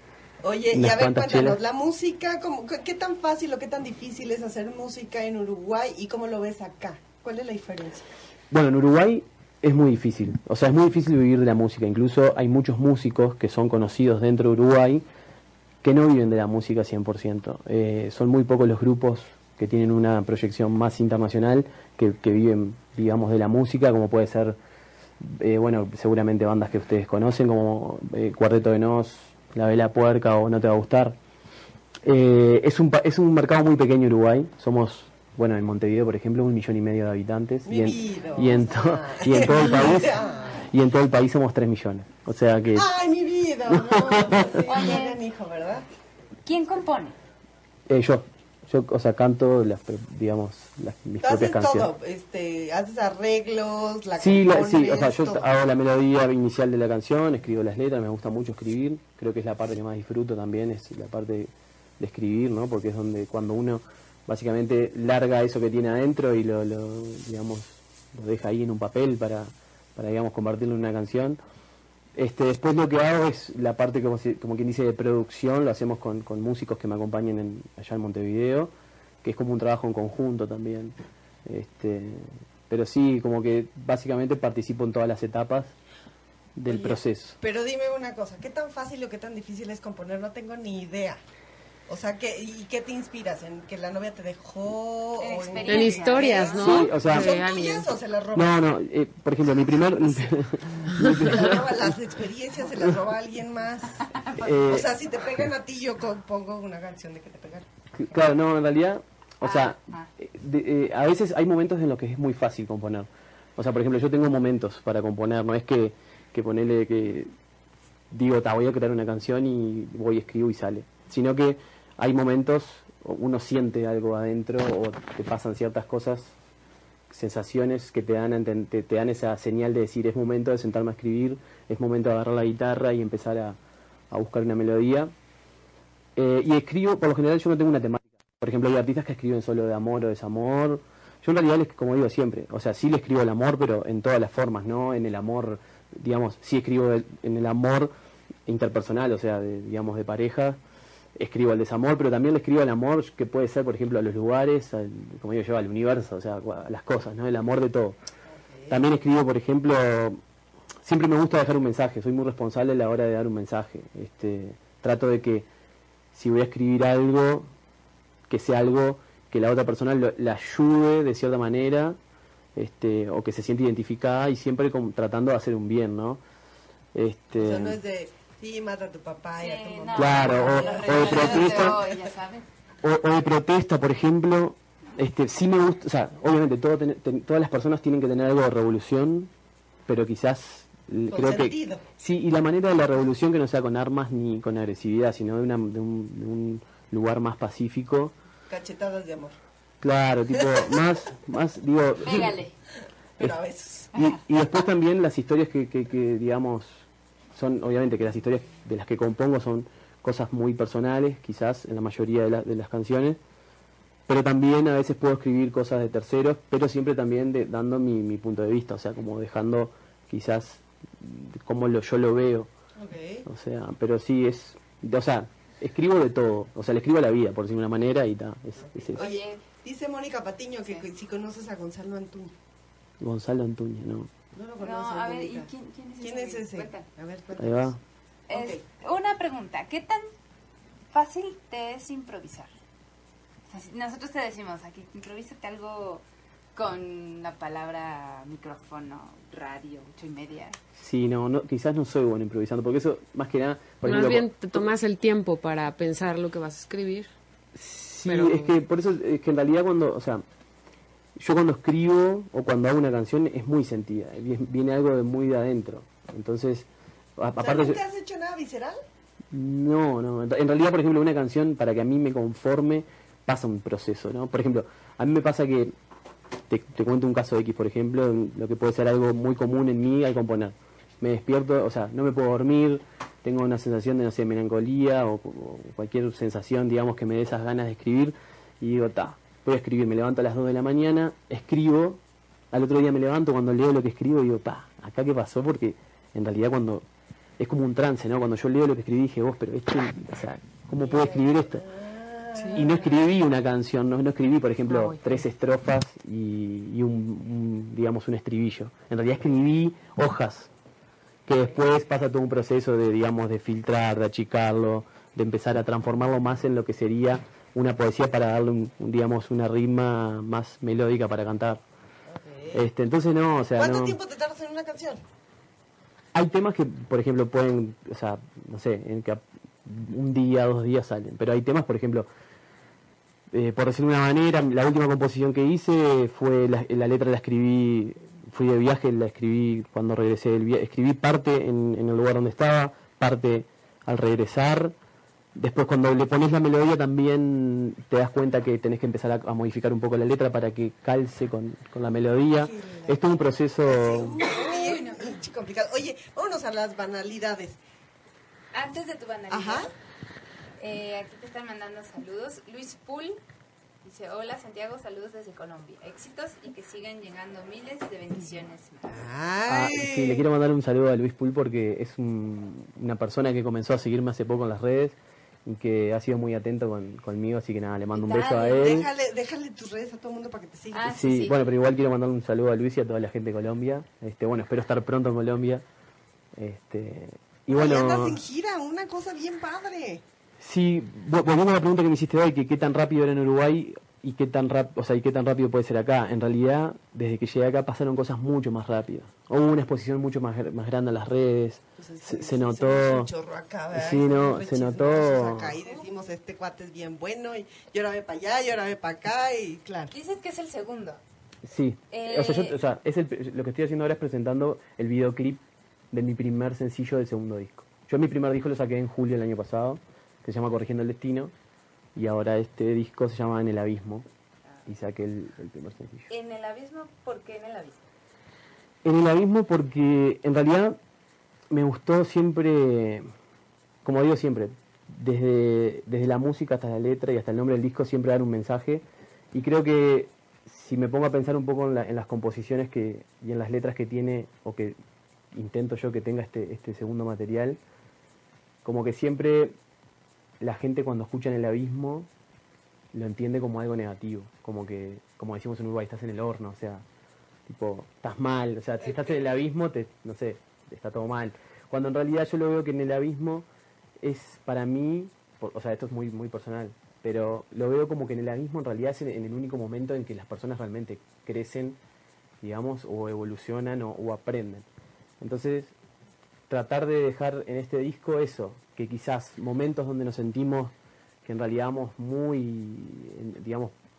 Oye, y Unas a ver, cuantas cuéntanos, chelas. la música, ¿cómo- qué, qué tan fácil o qué tan difícil es hacer música en Uruguay y cómo lo ves acá? ¿Cuál es la diferencia? Bueno, en Uruguay es muy difícil. O sea, es muy difícil vivir de la música. Incluso hay muchos músicos que son conocidos dentro de Uruguay que no viven de la música 100%. Eh, son muy pocos los grupos que tienen una proyección más internacional que, que viven, digamos, de la música, como puede ser, eh, bueno, seguramente bandas que ustedes conocen, como eh, Cuarteto de Nos, La Vela Puerca o No Te Va a Gustar. Eh, es, un, pa- es un mercado muy pequeño Uruguay. Somos, bueno, en Montevideo, por ejemplo, un millón y medio de habitantes. Y en, Vividos. y en to- y en todo el país y en todo el país somos 3 millones. O sea que ¡Ay, mi vida! No, sí, no eran hijo, ¿verdad? ¿Quién compone? eh, yo, yo, o sea, canto las, pro- digamos, las, mis Tú propias haces canciones. todo, este, haces arreglos, la Sí, la- sí, compones, o sea, yo ah. todo. hago la melodía inicial de la canción, escribo las letras, me gusta mucho escribir, creo que es la parte que más disfruto también, es la parte de escribir, ¿no? Porque es donde cuando uno básicamente larga eso que tiene adentro y lo, lo, digamos, lo deja ahí en un papel para, para digamos, convertirlo en una canción. Este, después lo que hago es la parte, como, si- como quien dice, de producción, lo hacemos con, con músicos que me acompañen en- allá en Montevideo, que es como un trabajo en conjunto también. Este, pero sí, como que básicamente participo en todas las etapas del Oye, proceso. Pero dime una cosa, ¿qué tan fácil o qué tan difícil es componer? No tengo ni idea. O sea, ¿qué, ¿y qué te inspiras? ¿En que la novia te dejó? En o experiencias. En historias, ¿no? Sí, o sea- ¿Son De alguien. tuyas o se las roba? No, no, eh, por ejemplo, mi primer... Se las roba- las experiencias se las roba alguien más. eh, Ah, o sea, si te pegan a ti, yo compongo una canción de que te pegaron. Eh, Claro, no, en realidad, o sea, ah. eh, de- eh, a veces hay momentos en los que es muy fácil componer. O sea, por ejemplo, yo tengo momentos para componer, no es que, que ponerle que digo, ta, voy a crear una canción y voy, escribo y sale. Sino que hay momentos, o uno siente algo adentro o te pasan ciertas cosas, sensaciones que te dan, a enten- te, te dan esa señal de decir, es momento de sentarme a escribir, es momento de agarrar la guitarra y empezar a, a buscar una melodía. Eh, y escribo, por lo general yo no tengo una temática. Por ejemplo, hay artistas que escriben solo de amor o desamor. Yo en realidad, les- como digo siempre, o sea, sí le escribo el amor, pero en todas las formas, ¿no? En el amor, digamos, sí escribo el- en el amor interpersonal, o sea, de- digamos, de pareja. Escribo el desamor, pero también le escribo el amor que puede ser, por ejemplo, a los lugares, al- como digo yo, al universo, o sea, a las cosas, ¿no? El amor de todo. También escribo, por ejemplo, siempre me gusta dejar un mensaje, soy muy responsable a la hora de dar un mensaje. Este, trato de que si voy a escribir algo, que sea algo que la otra persona lo- la ayude de cierta manera este, o que se siente identificada y siempre como tratando de hacer un bien, ¿no? Este, O sea, no es de, sí, mata a tu papá y a tu Sí, mamá. Eh, no, Claro, o- los o de regalos de protesta. hoy, ya sabes. o, o de protesta, por ejemplo, este, sí me gusta, o sea, obviamente todo ten- ten- todas las personas tienen que tener algo de revolución, pero quizás l- Con creo sentido. que sí y la manera de la revolución que no sea con armas ni con agresividad, sino de, una- de un, de un lugar más pacífico, Cachetadas de amor. claro, tipo más más digo Pégale. Pero Eh. a veces. y, y después también las historias que, que- que, digamos son obviamente que las historias de las que compongo son cosas muy personales quizás en la mayoría de, la- de las canciones pero también a veces puedo escribir cosas de terceros pero siempre también de- dando mi, mi punto de vista o sea como dejando quizás como lo yo lo veo Ok. o sea pero sí es o sea escribo de todo o sea le escribo a la vida por decir una manera y ta, es, es eso. Oye, Dice Mónica Patiño que, Sí. que si conoces a Gonzalo Antuña. Gonzalo Antuña no No no, lo conoces. a ver, ¿y Mónica. quién, quién es ¿Quién es ese? ese? Cuenta. A ver, ahí va cuéntanos. Es- Una pregunta, ¿qué tan fácil te es improvisar? O sea, si nosotros te decimos aquí, improvísate algo con la palabra micrófono, radio, ocho y media. Sí, no, no, quizás no soy bueno improvisando, porque eso, más que nada, por Más ejemplo, bien cu- te tomas el tiempo para pensar lo que vas a escribir. sí, pero- es que por eso es que en realidad cuando, o sea, yo cuando escribo o cuando hago una canción es muy sentida, vi- viene algo de muy de adentro. Entonces, a- O sea, aparte, yo- ¿Nunca has hecho nada visceral? no, no, en en realidad, por ejemplo, una canción para que a mí me conforme pasa un proceso, ¿no? Por ejemplo, a mí me pasa que te, te cuento un caso X, por ejemplo, en lo que puede ser algo muy común en mí al componer. Me despierto, o sea, no me puedo dormir, tengo una sensación de, no sé, melancolía o, o cualquier sensación, digamos, que me dé esas ganas de escribir y digo, ta, voy a escribir, me levanto a las 2 de la mañana, escribo, al otro día me levanto cuando leo lo que escribo digo, ta, acá qué pasó, porque en realidad cuando, es como un trance, ¿no? Cuando yo leo lo que escribí dije, vos, pero esto, o sea, ¿cómo puedo escribir esto? Y no escribí una canción, no, no escribí, por Ah, ejemplo, voy. tres estrofas y, y un, un, digamos, un estribillo. En realidad escribí hojas, que después pasa todo un proceso de, digamos, de filtrar, de achicarlo, de empezar a transformarlo más en lo que sería una poesía para darle, un- un, digamos, una rima más melódica para cantar. Este, entonces no, o sea, ¿Cuánto no- tiempo te tardas en una canción? hay temas que, por ejemplo, pueden, o sea, no sé, en que un día, dos días salen, pero hay temas, por ejemplo, eh, por decirlo de una manera, la última composición que hice fue, la, la letra la escribí, fui de viaje, la escribí cuando regresé del viaje, escribí parte en, en el lugar donde estaba, parte al regresar, después cuando le pones la melodía también te das cuenta que tenés que empezar a, a modificar un poco la letra para que calce con, con la melodía, es todo un proceso... Oye, pinche complicado. Oye, vámonos a las banalidades. Antes de tu banalidad, Ajá. eh, aquí te están mandando saludos. Luis Pool dice, hola Santiago, saludos desde Colombia. Éxitos y que sigan llegando miles de bendiciones más. Ah, Ay. sí, le quiero mandar un saludo a Luis Pool porque es un- una persona que comenzó a seguirme hace poco en las redes y que ha sido muy atento con- conmigo, así que nada, le mando un Dale, beso a él. Déjale, déjale tus redes a todo el mundo para que te siga. Ah, Sí, sí, sí. bueno, pero igual quiero mandarle un saludo a Luis y a toda la gente de Colombia. Este, bueno, espero estar pronto en Colombia. Este, y Oye, bueno, andas en gira, una cosa bien padre. sí, vo- volviendo a la pregunta que me hiciste hoy, que qué tan rápido era en Uruguay y qué tan rap, o sea, y qué tan rápido puede ser acá. En realidad, desde que llegué acá pasaron cosas mucho más rápidas. Hubo una exposición mucho más, gr- más grande en las redes. Pues, se, sí, se sí, notó. un chorro acá, ¿verdad? Sí, no, Siempre se chismosos notó. Acá y decimos, este cuate es bien bueno, y yo ahora ve para allá, y ahora ve para acá, y claro. Dices que es el segundo. Sí. Eh, o sea, yo- o sea, es el- lo que estoy haciendo ahora es presentando el videoclip de mi primer sencillo del segundo disco. Yo mi primer disco lo saqué en julio del año pasado, que se llama Corrigiendo el Destino, y ahora este disco se llama En el Abismo, y saqué el, el primer sencillo. En el abismo, ¿por qué en el abismo? En el abismo porque en realidad me gustó siempre, como digo siempre, desde, desde la música hasta la letra y hasta el nombre del disco siempre dar un mensaje. Y creo que si me pongo a pensar un poco en, la- en las composiciones que, y en las letras que tiene o que intento yo que tenga este, este segundo material, como que siempre la gente cuando escucha en el abismo lo entiende como algo negativo, como que, como decimos en Uruguay, estás en el horno, o sea, tipo, estás mal, o sea, si estás en el abismo, te, no sé, está todo mal. Cuando en realidad yo lo veo que en el abismo es para mí, por- o sea, esto es muy, muy personal, Pero lo veo como que en el abismo en realidad es en, en el único momento en que las personas realmente crecen, digamos, o evolucionan o, o aprenden. Entonces, tratar de dejar en este disco eso, que quizás momentos donde nos sentimos que en realidad vamos muy, en- digamos,